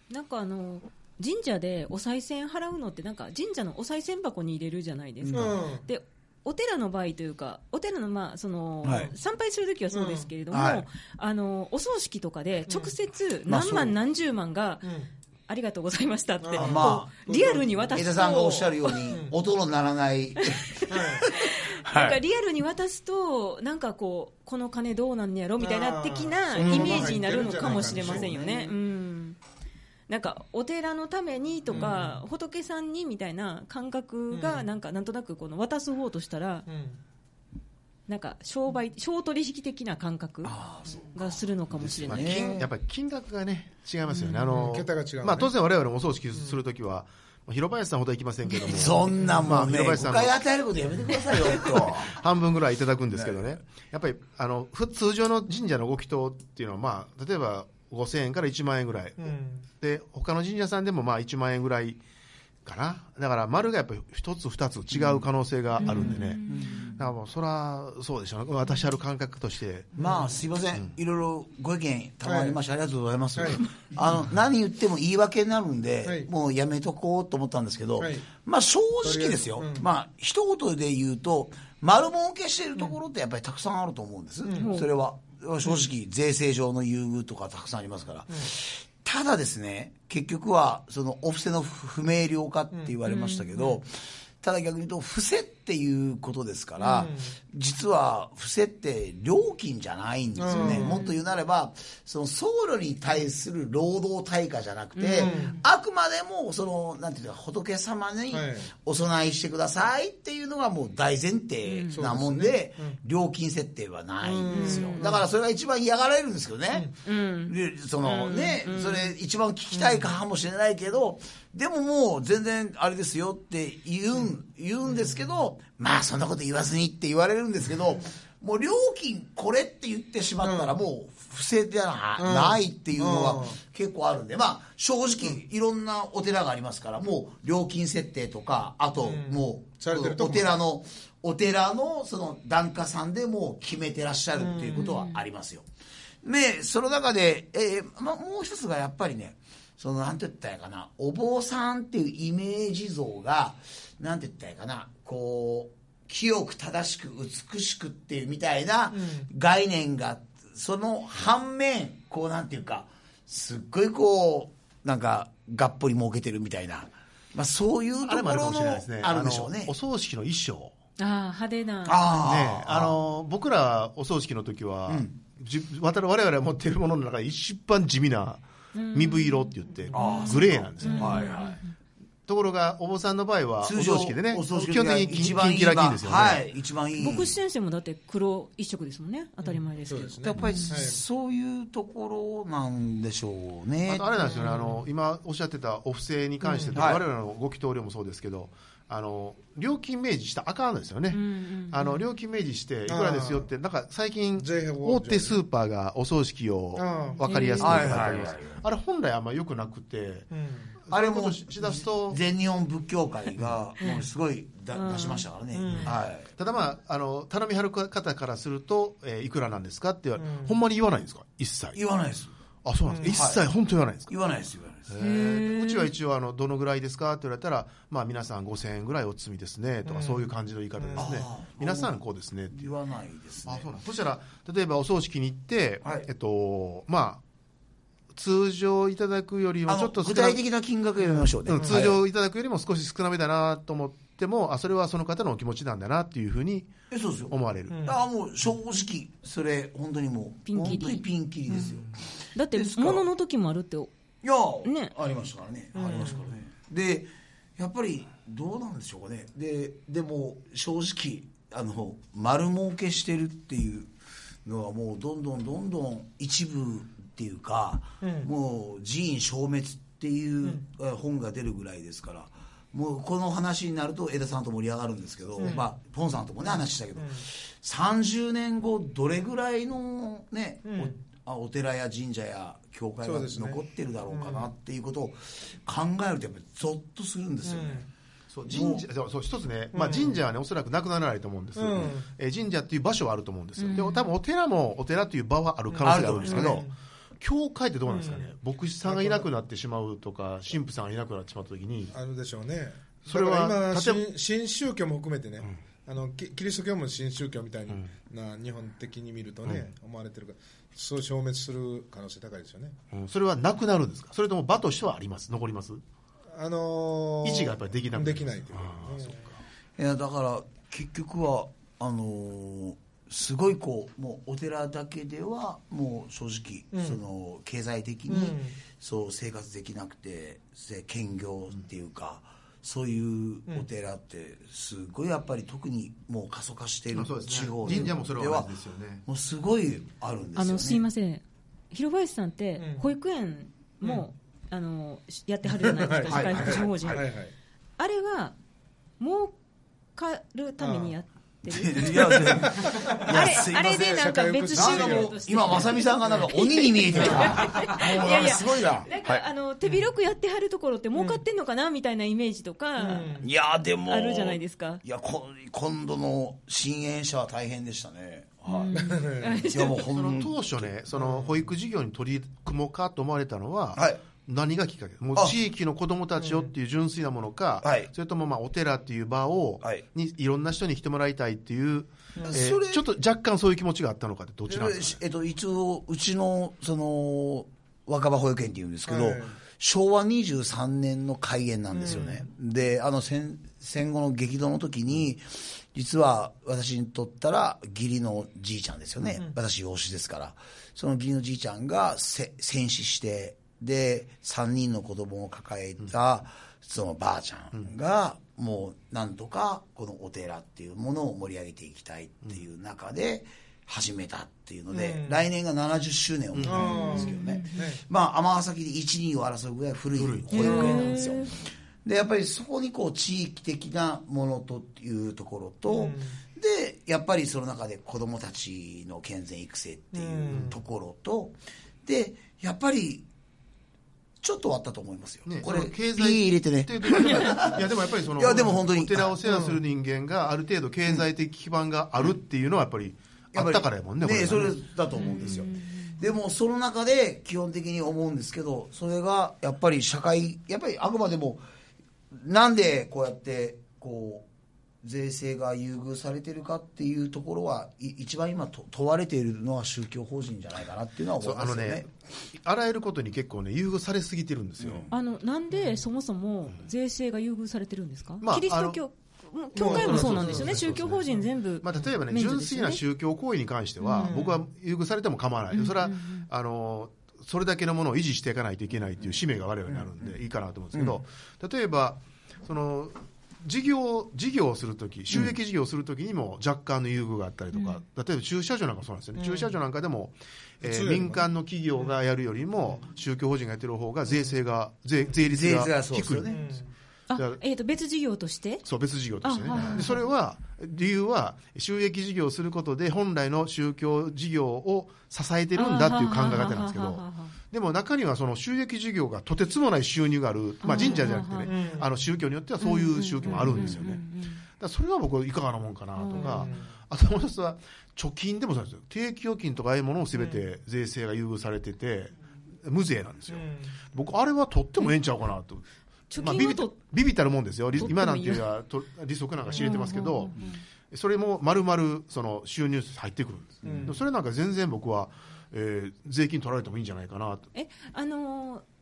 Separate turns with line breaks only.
なんかあの神社でお賽銭払うのってなんか神社のお賽銭箱に入れるじゃないですか、
うん
でお寺の場合というかお寺のまあその、
はい
参拝するときはそうですけれども、
うんはい
あのお葬式とかで直接
まあ
何
そう
万何十万が
ん
ありがとうございましたって、
あまあ
こうリアルに渡
江
す
田
と
さんがおっしゃるように、音の鳴らない。
なんかリアルに渡すとなんかこうこの金どうなんやろみたいな的なイメージになるのかもしれませんよね。うんなんかお寺のためにとか、仏さんにみたいな感覚がなんかなんとなくこの渡す方としたら、なんか商売商取引的な感覚がするのかもしれない。
ね
やっぱり金額がね、違いますよね。あの、
桁が違うね
まあ当然我々もお葬式するときは、まあ広林さんほど行きませんけど も、
そんなもんね、
ま
誤
あ広林さんも
解与えることやめてくださいよ、と。
半分ぐらいいただくんですけどね。やっぱり、あの、ふ通常の神社のご祈祷っていうのは、まあ、例えば5000円から1万円ぐらい。で、他の神社さんでもまあ1万円ぐらいかな。だから丸がやっぱり一つ二つ違う可能性があるんでね。だからもうそら、そうでしょうね。私ある感覚として。
まあ、すいません。いろいろご意見たまりまして、ありがとうございます。あの、何言っても言い訳になるん
は
で
い、
もうやめとこうと思ったんですけど
はい、
まあ、正直ですよ
とりあえずう。ん
まあ、一言で言うと、丸儲けしてるところってやっぱりたくさんあると思うんです。それは、正直、税制上の優遇とかたくさんありますから。ただですね、結局は、その、お布施の不明瞭化って言われましたけど、ただ逆に言うと、布施っていうことですから、実は布施って料金じゃないんですよね、もっと言うなれば、その僧侶に対する労働対価じゃなくて、あくまでもその、なんていうか、仏様に
はい
お供えしてくださいっていうのがもう大前提なもんで、料金設定はないんですよ、だからそれが一番嫌がられるんですけどね、でそのね、それ一番聞きたいかもしれないけど、でももう全然あれですよって言うん,、言うんですけど、まあそんなこと言わずにって言われるんですけど、もう料金これって言ってしまったらもう不正じゃな,、いっていうの
うん
が結構あるんで、まあ正直いろんなお寺がありますから、もう料金設定とか、あともう、
されてるとこも
お寺の、お寺のその檀家さんでもう決めてらっしゃるっていうことはありますよ。で、その中で、えーまあ、もう一つがやっぱりね、その、なんて言ったらいいかな、お坊さんっていうイメージ像が、なんて言ったらいいかな、こう、清く正しく美しくっていうみたいな概念が、その反面、こうなんていうか、すっごいこう、なんか、がっぽり儲けてるみたいな、まあそういう
あ
と
れ
こ
もあるか
ろ
もしれないですね
の、。あるんでしょうね
あの。お葬式の衣装。
ああ派手な
あ
ね、
あ
あの僕らお葬式の時は、じ我々我々が持ってるものの中で一番地味な身分色って言って、グレーなんですよ、
はいはい
ところがお坊さんの場合は
通常
お葬式でね
お葬式
基本的に
一
金
番い
金
い
キラ金ですよね、
はい、一番いい。
牧師先生もだって黒一色ですもんね当たり前ですけど、
やっぱりそういうところなんでしょうね。
あとあれなんですよね、あの今おっしゃってたお布施に関してと、
うんはい
我々のご祈祷料もそうですけど、あの料金明示したらあかんのですよね、あの料金明示して、いくらですよって、なんか最近、
税法
大手スーパーがお葬式を
あ
分かりやすくとかってあり
うん
ます
はいはいはい
あれ、本来あんまよくなくて、
あ
あ
れ
れ
も
もししだすと、
全日本仏教会が、もうすごいだ出しましたからね。はい。
ただまあ、あの頼みはる方からすると、えーいくらなんですかって言われ、ほんまに言わないんですか、一切。
言わないです。
あそうなんですか、一切本当言わないんですか
言わないです、言わないです。
うちは一応あの、どのぐらいですかって言われたら、まあ、皆さん5000円ぐらいお積みですねとか、そういう感じの言い方ですね、
あー
皆さんこうですねっていう、
言わないです
あ
ね。
そうなんそしたら、例えばお葬式に行って、
はい
えっとまあ、通常いただくよりも
あ
ちょ
の
っと
具
少な
体的な金額を読みましょうね。
うん通常いただくよりも少し少なめだなと思っても、あそれはその方のお気持ちなんだなっていうふうに
えそうですよ。
思われる。
あもう正直、それ、本当にもう、
ピンキ
本
リ
当にピンキリですよ。
だって
ですから
物の時もあるって
いや、
ね
ありましたからね、ありましたからね。で、やっぱりどうなんでしょうかね、ででも正直あの、丸儲けしてるっていうのは、もうどんどんどんどん一部っていうか、もう寺院消滅っていうえ本が出るぐらいですから。もうこの話になると江田さんと盛り上がるんですけど、まあ、ポンさんともね話したけど、30年後どれぐらいの、ねおあお寺や神社や教会が
そうですね
残ってるだろうかなっていうことを考えるとやっぱりゾッとするんですよね。
そう神社そうそう一つね、まあ、神社はねおそらくなくならないと思うんです、えー神社っていう場所はあると思うんですよ、でも多分お寺もお寺という場はある可能性があるんですけど、教会ってどうなんですかね、牧師さんがいなくなってしまうとか神父さんがいなくなってしまった時に
あるでしょうね
それは
だから今
例え
新新宗教も含めてね、あのキキリスト教も新宗教みたいに、な日本的に見るとね、思われてるからそう消滅する可能性高いですよね
うんそれはなくなるんですかそれとも場としてはあります残ります
あのー
維持がやっぱりできなくな
で
る
きないということね
いやだから結局はあのーすごいこうもうお寺だけではもう正直、その経済的に、そう生活できなくてせ兼業っていうか、そういうお寺ってすごいやっぱり特にもう過疎化している
あそうです
地
ね
方
神社もそれは同じですよね
もうすごいあるんですよ
あ
ね。
のすいません広林さんって保育園も、あのしやってはるじゃないですか
は
社
いはい
会福祉法人、
はいはいはい
あれは儲かるためにやってる
いや、でもい
あ
や
れ
すい
あ
ません
れでなんか別
な
収
んか
入
もう
として
今まさみさんがなんか鬼に見えてきた。
いやいや
すごいな。
なんか、あの手広くやってはるところって儲かってんのかなみたいなイメージとか、
いやでも
あるじゃないですか
いやこ今度の新園者は大変でしたね。はい。 いやもうほ
その
ん
当初ねその保育事業に取り組もうかと思われたのは、
はい
何がきっかけもう
あ
地域の子どもたちをっていう純粋なものか、
はい
それともまあお寺っていう場を、
はい
い、にいろんな人に来てもらいたいっていう、えー
それ
ちょっと若干そういう気持ちがあったのかってどっちなんですか、ね、
えっと一応うちのその若葉保育園っていうんですけど、
はい
昭和23年の開園なんですよね。であの戦戦後の激動の時に実は私にとったら義理のじいちゃんですよね、私養子ですからその義理のじいちゃんがせ戦死してで3人の子供を抱えたそのばあちゃんが、もうなんとかこのお寺っていうものを盛り上げていきたいっていう中で始めたっていうので、来年が70周年を迎えるんですけどね、まあ尼崎で1、2を争うぐらい古い保育園なんですよ。でやっぱりそこにこう地域的なものというところと、でやっぱりその中で子どもたちの健全育成っていうところと、でやっぱりちょっと終わったと思いますよ、
ね
これ
その
経済入れてね
っていうとこ ろでいやでもやっぱりその
いやでも本当に
お寺を世話する人間がある程度経済的基盤があるっていうのはやっぱりあったからやもんねこれが
それだと思うんですよでもその中で基本的に思うんですけどそれがやっぱり社会やっぱりあくまでもなんでこうやってこう税制が優遇されてるかっていうところはい一番今と問われているのは宗教法人じゃないかなっていうのは思
そ
いうま
あ
す
の
よね
ねあらゆることに結構ね優遇されすぎてるんですよ、
あのなんでそもそも税制が優遇されてるんですか、
まあ
キリスト教も教会もそうなんですよね、
そうそうそう
宗教法人全部、
まあ、例えばね、
免除
純
です
粋
よ
な宗教行為に関しては、僕は優遇されても構わない、それはあのそれだけのものを維持していかないといけないという使命が我々にあるんで、いいかなと思うんですけど、例えば、その事業事業をするとき、収益事業をするときにも若干の優遇があったりとか、例えば駐車場なんかもそうなんですよね、駐車場なんかでも、えー
普通よりも
民間の企業がやるよりも、宗教法人がやってる方が税制が、税税率
税率
が
がそうです
低い
よね
んです
あ
だから
えー、と別事業として
そう別事業としてね、
あはいはい
でそれは理由は収益事業をすることで本来の宗教事業を支えてるんだっていう考え方なんですけ
あー
ど
はははははは
でも中にはその収益事業がとてつもない収入がある、まあ、神社じゃなくて
うん
ねあの宗教によってはそういう宗教もあるんですよね
ううんうんうん
だからそれは僕いかがなもんかなとかあともう一つは貯金でもそうなんですよ定期預金とかああいうものを全て税制が優遇されてて無税なんですよ僕あれは取ってもええんちゃうかなと。
貯
まあ、
金
ビ
を
ビ
と、
ビビたるもんですよ、り
取っても
今なんていうのはと利息なんか知れてますけ
うんう
ど
ん、
それも丸々その収入入ってくるんです、
ん
でもそれなんか全然僕は、えー税金取られてもいいんじゃないかなと、
えあのー